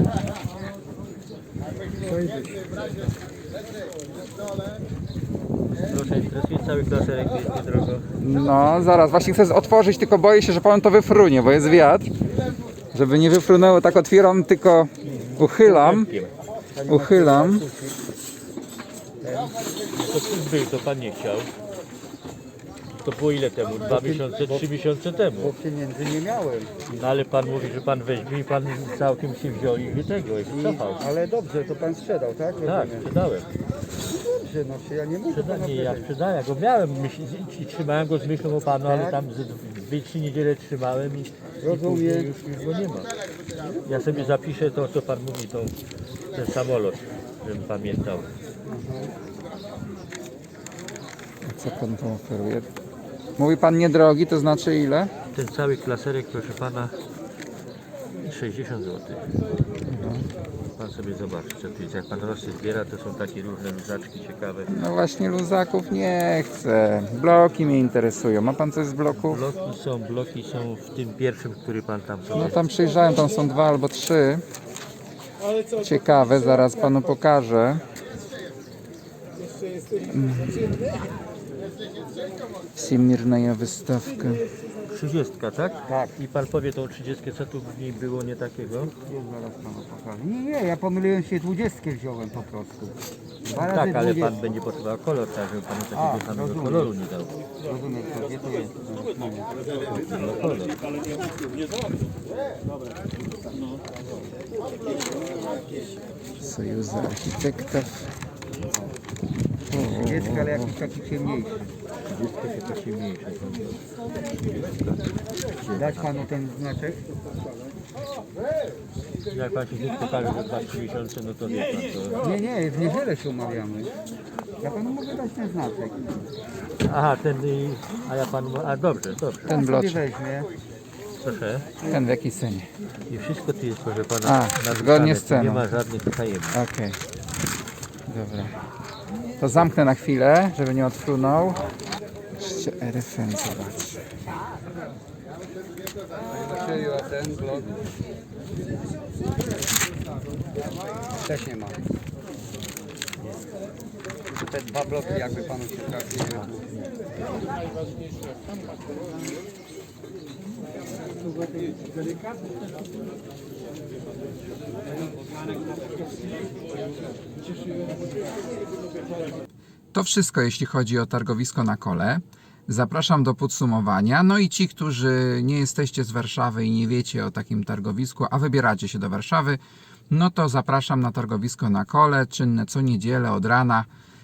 Proszę, interesuje cały klaserek, jest niedrogo. No, zaraz, właśnie chcę otworzyć, tylko boję się, że pan to wyfrunie, bo jest wiatr. Żeby nie wyfrunęło, tak otwieram, tylko uchylam. Uchylam. To był, to pan nie chciał. To było ile temu? Dwa miesiące, trzy miesiące temu. Pieniędzy nie miałem, No ale pan mówi, że pan weźmie i pan całkiem się wziął i tego, i cofał. ale dobrze, to pan sprzedał, tak? Tak, Rozumiem. sprzedałem. Dobrze, no czy ja nie mogę pana Sprzedanie, ja wydać. sprzedałem, ja go miałem myśl, i trzymałem go z myślą o panu, ale Tak. tam z dwie, trzy niedziele trzymałem i, i Rozumiem. później już, już go nie ma. Ja sobie zapiszę to, co pan mówi, tą, ten samolot, żebym pamiętał. Co pan tu oferuje? Mówi pan niedrogi, to znaczy ile? Ten cały klaserek, proszę pana, 60 zł. Pan sobie zobaczy, co tu jest. Jak pan rosy zbiera, to są takie różne luzaczki ciekawe. No właśnie luzaków nie chcę. Bloki mnie interesują. Ma pan coś z bloków? Bloki są, bloki są w tym pierwszym, który pan tam sobie... No tam przyjrzałem, tam są dwa albo trzy. Ciekawe, zaraz panu pokażę. Mm. Simirnaja wystawka. 30, tak? Tak. I pan powie tą 30, co tu w niej było nie takiego? Zaraz panu pokażę. Nie, nie, ja pomyliłem się, dwudziestkę wziąłem po prostu. Dwa razy Tak, ale 20. pan będzie potrzebował kolor, tak, żeby panu takiego A, samego rozumiem. koloru nie dał. Rozumiem, to gdzie to jest? No, kolor. Sojuza Architektów. Dwudziestka, ale jakiś taki ciemniejszy. 30 to takie mniejsze. Dać panu ten znaczek? Jak pan się nie pokaże za 2-3 miesiące, no to wie pan to. Nie, nie, w niedzielę się umawiamy. Ja panu mogę dać ten znaczek. Aha, ten, y, a ja panu, a dobrze, dobrze, Ten Pan blocz. sobie weźmie. proszę. Ten w jakiej cenie? I wszystko tu jest, proszę pana, A, zgodnie z ceną. Nie ma żadnych tajemnic. Okej. Dobra. To zamknę na chwilę, żeby nie odfrunął. Jeszcze RFN zobacz. Też nie ma. Te dwa bloki jakby panu się trafiły. To wszystko, jeśli chodzi o targowisko na kole. Zapraszam do podsumowania. No i ci, którzy nie jesteście z Warszawy i nie wiecie o takim targowisku, a wybieracie się do Warszawy, no to zapraszam na targowisko na kole, czynne co niedzielę od rana.